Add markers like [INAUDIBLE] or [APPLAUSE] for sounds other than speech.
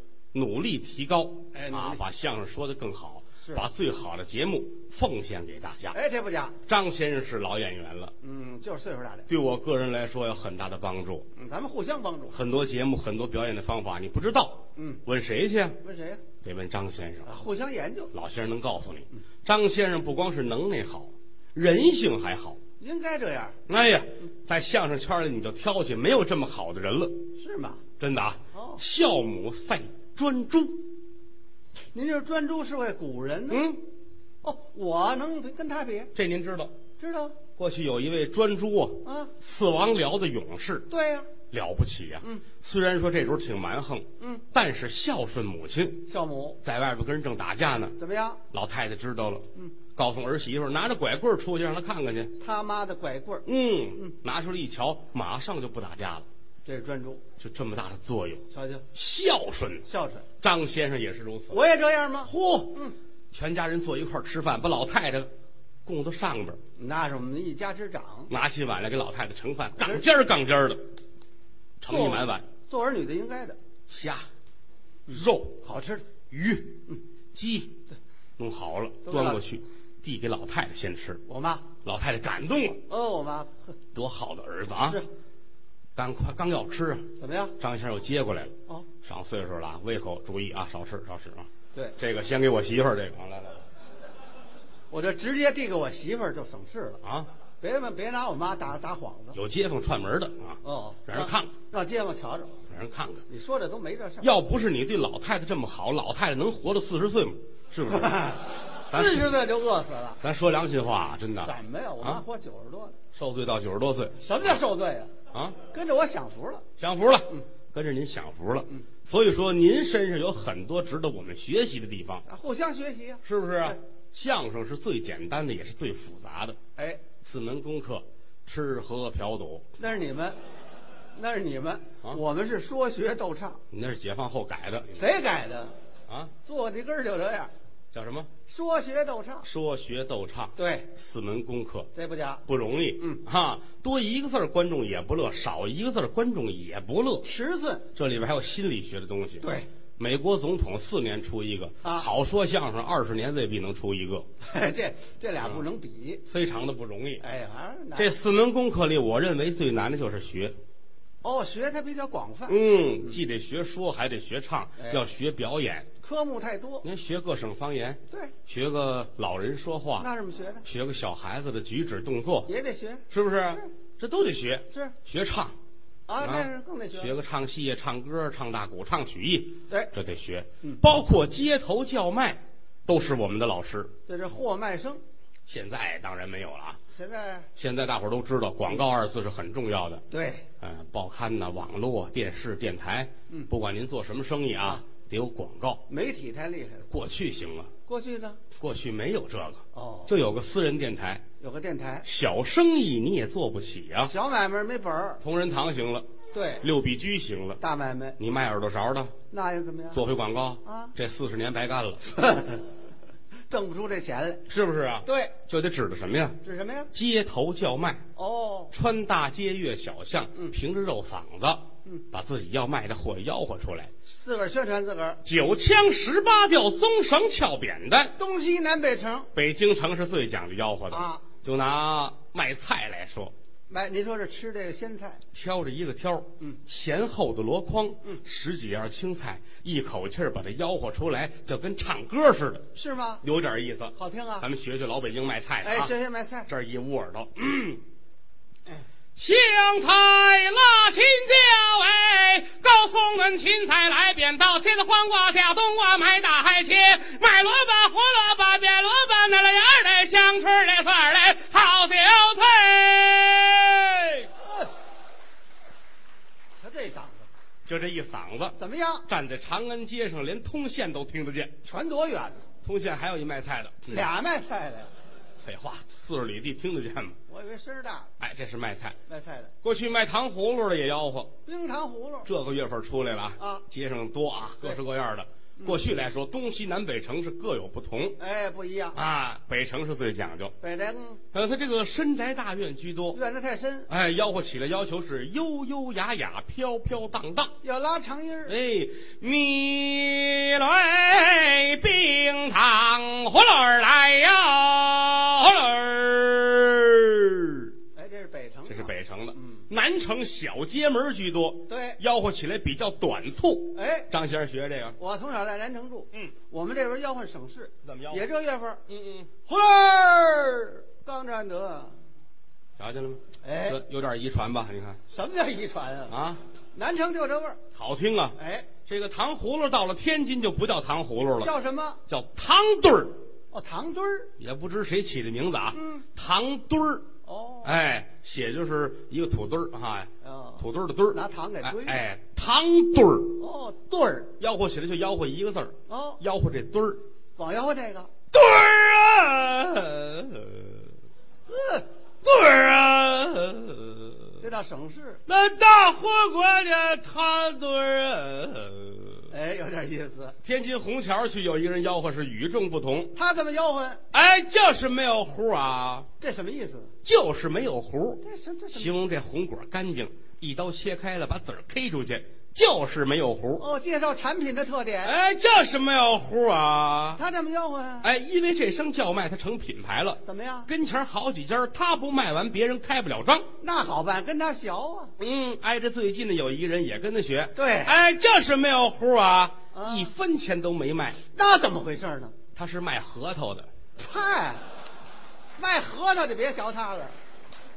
努力提高，哎努力啊，把相声说得更好，是把最好的节目奉献给大家。哎，这不假，张先生是老演员了，嗯，就是岁数大点，对我个人来说有很大的帮助。嗯，咱们互相帮助。很多节目、很多表演的方法你不知道，嗯，问谁去啊？问谁呀、得问张先生。啊？互相研究，老先生能告诉你，张先生不光是能耐好，人性还好。应该这样，哎呀，在相声圈里你就挑去，没有这么好的人了，是吗？真的啊！哦孝母赛专诸，您这专诸是位古人呢。嗯，哦，我能跟他比，这您知道。知道过去有一位专诸啊，啊？刺王僚的勇士，对呀、了不起呀、啊嗯，虽然说这时候挺蛮横，嗯，但是孝顺母亲，孝母在外边跟人正打架呢，怎么样？老太太知道了，嗯，告诉儿媳妇儿拿着拐棍儿出去让她看看去。他妈的拐棍儿，嗯，拿出来一瞧，马上就不打架了，这是专诸，就这么大的作用，瞧瞧，孝顺。孝顺。张先生也是如此。我也这样吗？嚯，嗯，全家人坐一块儿吃饭，把老太太供到上边儿，那是我们一家之长，拿起碗来给老太太盛饭，杠尖儿杠尖儿的，盛一满碗，做儿女的应该的，虾、肉、好吃的。鱼、鸡，弄好了都端给过老去，递给老太太先吃。我妈，老太太感动了，哦，我妈呵多好的儿子啊！是刚快刚要吃啊，怎么样？张先生又接过来了。哦，上岁数了啊，胃口注意啊，少吃少吃啊。对，这个先给我媳妇儿，这个啊，来来来我这直接递给我媳妇儿就省事了，啊，别问，别拿我妈打打幌子。有街坊串门的啊，哦，让人看看，让街坊瞧瞧。让人看看。你说这都没这事 [LAUGHS] 儿，要不是你对老太太这么好，老太太能活到四十岁吗？是不 [LAUGHS] 是？咱四十岁就饿死了。咱说良心话啊，真的。什么呀？我妈啊，活九十多了，受罪到九十多岁什么叫受罪啊？啊，跟着我享福了。享福了，嗯跟着您享福了。所以说，您身上有很多值得我们学习的地方，啊，互相学习啊！是不是啊对？相声是最简单的，也是最复杂的。哎，四门功课：吃喝嫖赌。那是你们，那是你们，啊我们是说学逗唱，你那是解放后改的谁改的？啊？坐地根儿就这样，叫什么？说学逗唱。说学逗唱，对，四门功课这不假，不容易。嗯哈，多一个字儿观众也不乐，少一个字儿观众也不乐。尺寸 [LAUGHS] 这里边还有心理学的东西。对，美国总统四年出一个，啊好说相声二十年未必能出一个，这这俩不能比。非常的不容易。哎，反正哪这四门功课里，我认为最难的就是学。哦，学它比较广泛，嗯，既得学说，还得学唱，哎要学表演。科目太多。您学各省方言，对，学个老人说话，那怎么学的？学个小孩子的举止动作，也得学，是不是？嗯这都得学，是学唱，啊，那是更得学个唱戏呀、啊唱歌、唱大鼓、唱曲艺，对这得学嗯。包括街头叫卖，都是我们的老师。这是货卖声，现在当然没有了啊。现在现在大伙儿都知道，广告二字是很重要的。对嗯，报刊呐、网络、啊电视、电台，嗯不管您做什么生意啊，得有广告。媒体太厉害了。过去行吗？过去呢，过去没有这个，哦，就有个私人电台，有个电台，小生意你也做不起啊。小买卖没本儿，同仁堂行了，对，六必居行了，大买卖你卖耳朵勺的那又怎么样？做回广告啊这四十年白干了， [LAUGHS] [LAUGHS] 挣不出这钱来。是不是啊？，对，就得指着什么呀？这是什么呀？街头叫卖，哦，穿大街越小巷，嗯凭着肉嗓子，嗯把自己要卖的货吆喝出来。自个儿宣传自个儿，九腔十八调，棕绳翘扁担。东西南北城北京城是最讲究吆喝的啊。就拿卖菜来说，买，您说这吃这个鲜菜，挑着一个挑，嗯前后的箩筐，嗯十几样青菜，一口气儿把它吆喝出来，就跟唱歌似的，是吗？有点意思。好听啊咱！们学学老北京卖菜的哎，嗯啊，学学买菜，这儿一捂耳朵，嗯哎，香菜、辣青椒，哎，高松嫩芹菜来扁豆，茄子、黄瓜、小冬瓜，买大海切，买萝卜、胡萝卜、扁萝卜，那了芽儿嘞，香椿儿嘞，蒜儿嘞，好韭菜。他嗯这嗓子就这一嗓子，怎么样？站在长安街上，连通县都听得见。传多远呢？通县还有一卖菜的，嗯俩卖菜的，废话，四十里地听得见吗？我以为声儿大，哎，这是卖菜。卖菜的过去卖糖葫芦的也吆喝，冰糖葫芦，这个月份出来了啊嗯街上多啊，各式各样的。过去来说，东西南北城是各有不同哎，不一样。啊，北城是最讲究。北城呃，它这个深宅大院居多，院子太深，哎，吆喝起来要求是悠悠雅雅、飘飘荡荡。要拉长音儿，哎，米来冰糖葫芦儿来哟，葫芦儿。哎，这是北城，这是，北城的，嗯南城小街门居多，对吆喝起来比较短促。哎，张先生学这个，我从小在南城住，嗯，我们这边吆喝省市，怎么吆喝也这月份儿，嗯嗯，葫芦儿刚占得，瞧见了吗？哎这有点遗传吧？你看什么叫遗传啊？嗯啊，南城就这味儿，好听啊！哎，这个糖葫芦到了天津就不叫糖葫芦了，叫什么？叫糖墩儿，哦，糖墩儿，也不知谁起的名字啊。嗯，糖墩儿，哦，哎，写就是一个土墩儿啊，哦土墩儿的墩儿，拿糖给堆哎，哎糖墩儿，哦，墩儿，吆喝起来就吆喝一个字儿，哦，吆喝这墩儿，光吆喝这个，墩儿啊，嗯，墩儿啊。这叫省市，那大火锅的汤墩儿啊！哎，有点意思。天津虹桥区有一个人吆喝是与众不同，他怎么吆喝？哎，就是没有糊啊，这什么意思？就是没有糊，这什这什么？形容这红果干净，一刀切开了把籽儿 K 出去，就是没有糊，哦，介绍产品的特点。哎，就是没有糊啊，他这么吆喝呀？哎，因为这声叫卖它成品牌了，怎么样？跟前儿好几家儿，他不卖完别人开不了张。那好办，跟他学啊。嗯，挨着最近的有一个人也跟他学，对哎，就是没有糊啊，啊一分钱都没卖，那怎么回事呢？他是卖核桃的，嗨，卖核桃的别学他了。